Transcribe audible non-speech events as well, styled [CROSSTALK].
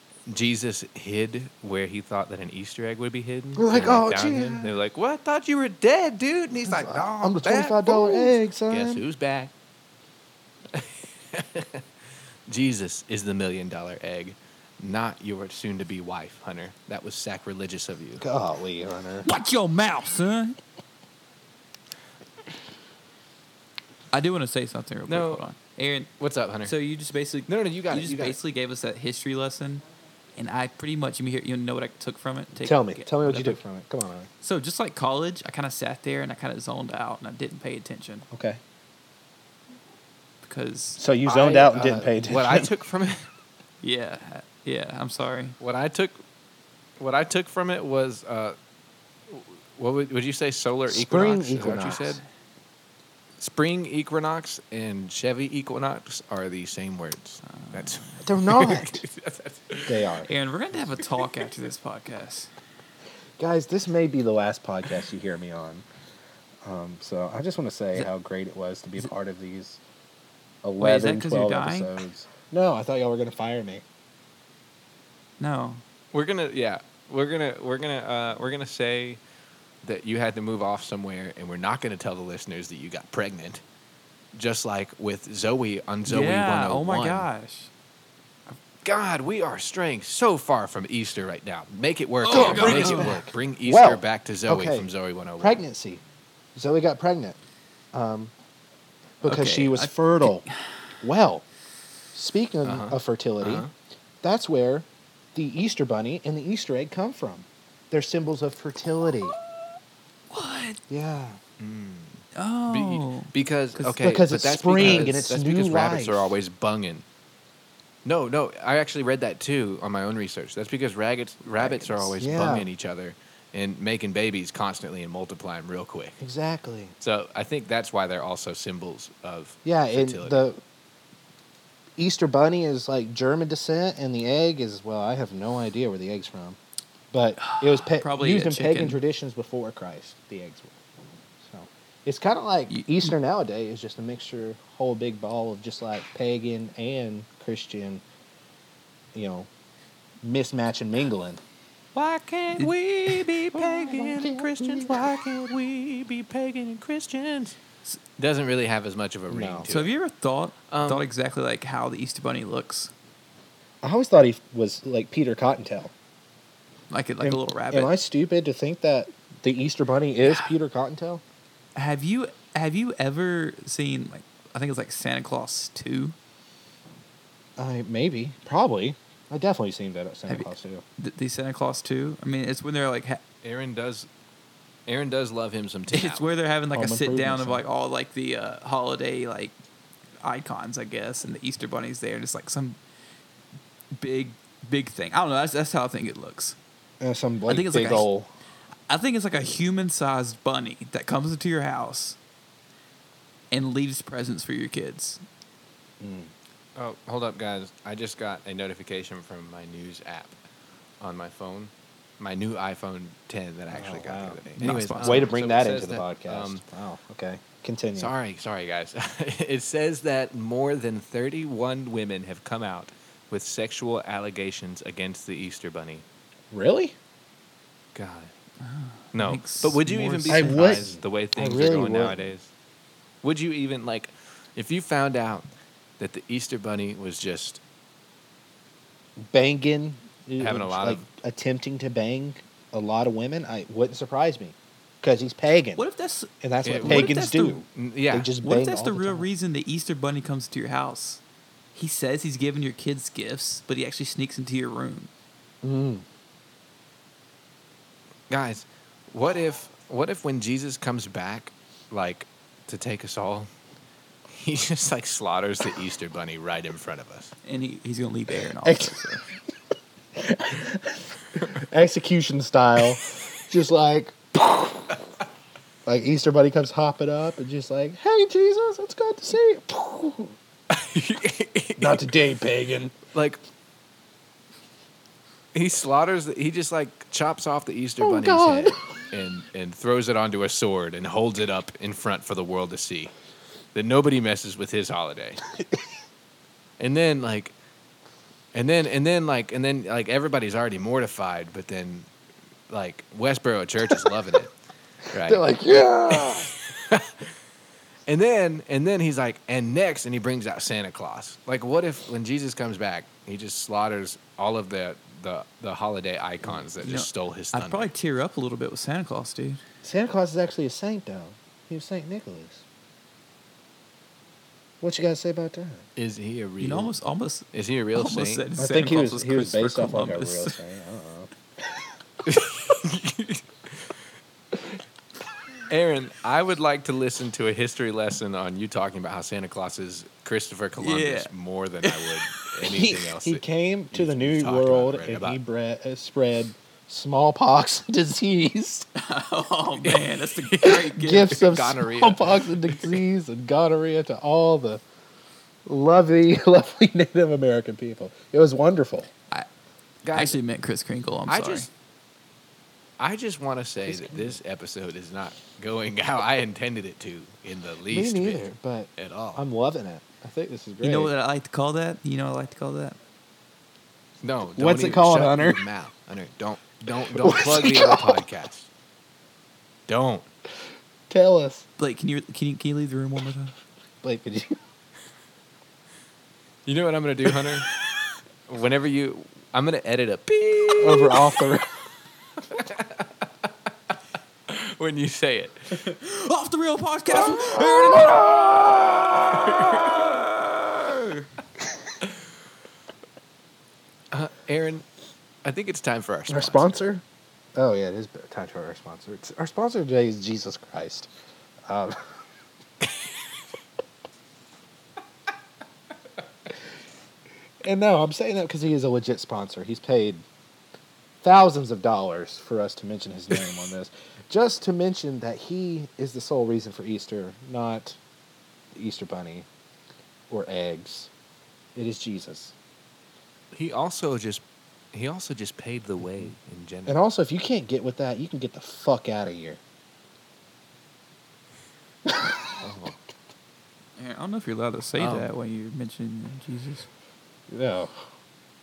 Jesus hid where he thought that an Easter egg would be hidden. We're like, and, "Oh, found gee." him. They're like, "What? I thought you were dead, dude." And he's like, "No, I'm the back, twenty-five dollar fool." egg, son. Guess who's back? [LAUGHS] Jesus is the million dollar egg, not your soon to be wife, Hunter. That was sacrilegious of you. Golly, Hunter. Watch your mouth, son. I do want to say something real quick. No. Hold on. Aaron, What's up, Hunter? so you just basically no, no, no, you got you it. just You got it. basically gave us that history lesson, and I pretty much you hear you know what I took from it. Take- Tell me, get- tell me what you okay. took from it. Come on, Hunter. So just like college, I kind of sat there and I kind of zoned out and I didn't pay attention Okay. because So you zoned I, out and didn't uh, pay attention. What I took from it, yeah, yeah, I'm sorry. what I took, what I took from it was, uh, what would, would you say? Solar Spring equinox. is that What you equinox. said. Spring equinox and Chevy equinox are the same words. [LAUGHS] That's Uh. They're [LAUGHS] not. they are. Aaron, we're going to have a talk after this podcast. Guys, this may be the last podcast you hear me on. Um, so I just want to say Is it- how great it was to be a part of these is that 11, 'cause you're 12 dying? episodes. No, I thought y'all were going to fire me. No. We're gonna yeah. We're gonna we're gonna uh, we're gonna say that you had to move off somewhere, and we're not gonna tell the listeners that you got pregnant. Just like with Zoe on Zoe yeah. 101. Oh my gosh. God, we are straying so far from Easter right now. Make it work. Oh, Aaron, God. Make Bring it it work. Bring Easter Well, back to Zoe okay. from Zoe 101. Pregnancy. Zoe got pregnant um, because Okay, she was I- fertile. well, speaking Uh-huh, of fertility, uh-huh. that's where the Easter bunny and the Easter egg come from. They're symbols of fertility. What? Yeah. Be- Oh. because 'Cause- okay, Because but it's that's spring because, and it's that's new because rabbits life. are always bunging. No, no, I actually read that too on my own research. That's because rabbits rabbits are Rabbits. always Yeah. bunging each other and making babies constantly and multiplying real quick. Exactly. So I think that's why they're also symbols of Yeah, and fertility. the Easter bunny is like German descent, and the egg is well, I have no idea where the egg's from, but it [SIGHS] was pe- Probably used a in pagan chicken. traditions before Christ. The eggs were, so it's kind of like Y- Easter nowadays is just a mixture, whole big ball of just like pagan and Christian, you know, mismatch and mingling. Why can't Did- we be pagan can't and Christians? we? Why can't we be pagan and Christians? Doesn't really have as much of a ring No. to So it. have you ever thought Um, thought exactly like how the Easter Bunny looks? I always thought he was like Peter Cottontail. Like a, like am, a little rabbit. Am I stupid to think that the Easter bunny is Peter Cottontail? Have you have you ever seen like I think it's like Santa Claus two? I maybe, probably. I definitely seen that at Santa Have you- Claus too. The, the Santa Claus two. I mean, it's when they're like ha- [LAUGHS] Aaron does Aaron does love him some tea. it's where they're having like a Home sit down Improvement of like all like the uh, holiday like icons, I guess, and the Easter bunny's there, and it's like some big big thing. I don't know. That's that's how I think it looks. Uh, some like, think it's big like a- ol' I think it's like a human sized bunny that comes into your house and leaves presents for your kids. Oh, hold up, guys! I just got a notification from my news app on my phone, my new iPhone 10 that I actually Oh, got wow. the other day. Not Anyways, sponsored. way to um, bring so it that says into the podcast. um, wow. Okay. Continue. sorry, sorry, guys. [LAUGHS] it says that more than 31 women have come out with sexual allegations against the Easter Bunny. Really? God. No. Oh, makes But would you more even be sense. I surprised wouldn't. the way things really are going wouldn't. nowadays? Would you even like if you found out that the Easter bunny was just Banging. uh, Having a lot like, of- attempting to bang a lot of women. I wouldn't surprise me because he's pagan, What if that's and that's what Yeah, what if pagans that's the- do. n- yeah. They just What bang if that's all the, real time. reason the Easter Bunny comes to your house? He says he's giving your kids gifts, but he actually sneaks into your room. Mm. guys, what if what if when Jesus comes back like to take us all, [LAUGHS] he just like slaughters the Easter bunny right in front of us. And he, he's going to leave Aaron off. Ex- [LAUGHS] Execution style, [LAUGHS] just like. Like Easter Bunny comes hopping up and just like, "Hey Jesus, it's good to see you." [LAUGHS] Not today, pagan. Like he slaughters the, he just like chops off the Easter Oh, bunny's God. [LAUGHS] head and and throws it onto a sword and holds it up in front for the world to see. That nobody messes with [LAUGHS] his holiday. and then like and then and then like and then like everybody's already mortified, but then like Westboro Church is loving it. [LAUGHS] Right. They're like, "Yeah." And then and then he's like, and next, and he brings out Santa Claus. Like, what if when Jesus comes back, he just slaughters all of the the, the holiday icons that You just know, stole his thunder? I'd probably tear up a little bit with Santa Claus, dude. Santa Claus is actually a saint, though. He was Saint Nicholas. What you got to say about that? is he a real? You know, almost, almost. is he a real almost [LAUGHS] saint? said I Santa think he Claus was, he was Christopher based off like a real Columbus. saint. I don't know. Aaron, I would like to listen to a history lesson on you talking about how Santa Claus is Christopher Columbus Yeah. more than I [LAUGHS] would He, anything else. he that- came to you've- the you've New talked about World already, and he about- bre- uh, spread smallpox [LAUGHS] disease, [LAUGHS] [LAUGHS] Oh, man. That's a great gift. gifts of Gonorrhea. smallpox and disease and gonorrhea to all the lovely, [LAUGHS] lovely Native American people. It was wonderful. I Guys, actually meant Chris Kringle. I'm I sorry. just I just want to say that this episode is not going [LAUGHS] how I intended it to in the least Me bit neither, but at all. I'm loving it. I think this is great. You know what I like to call that? You know what I like to call that? no, don't What's it even called, shut your Hunter? Mouth, Hunter. Don't [LAUGHS] don't don't plug the other podcast. Don't. Tell us, Blake, can you can you can you leave the room one [GASPS] more time? Blake. Could you? You know what I'm gonna do, Hunter? Whenever you, I'm gonna edit a beep over off the [LAUGHS] rail. when you say it. Off the real [LAUGHS] podcast. Aaron, I think it's time for our sponsor. Our sponsor? Oh yeah, it is time for our sponsor. It's, our sponsor today is Jesus Christ. Um, [LAUGHS] and no, I'm saying that because he is a legit sponsor. He's paid thousands of dollars for us to mention his name on this, just to mention that he is the sole reason for Easter, not the Easter Bunny or eggs. It is Jesus. He also just he also just paid the way in general. And also, if you can't get with that, you can get the fuck out of here. Oh. I don't know if you're allowed to say Oh. that when you mention Jesus. No.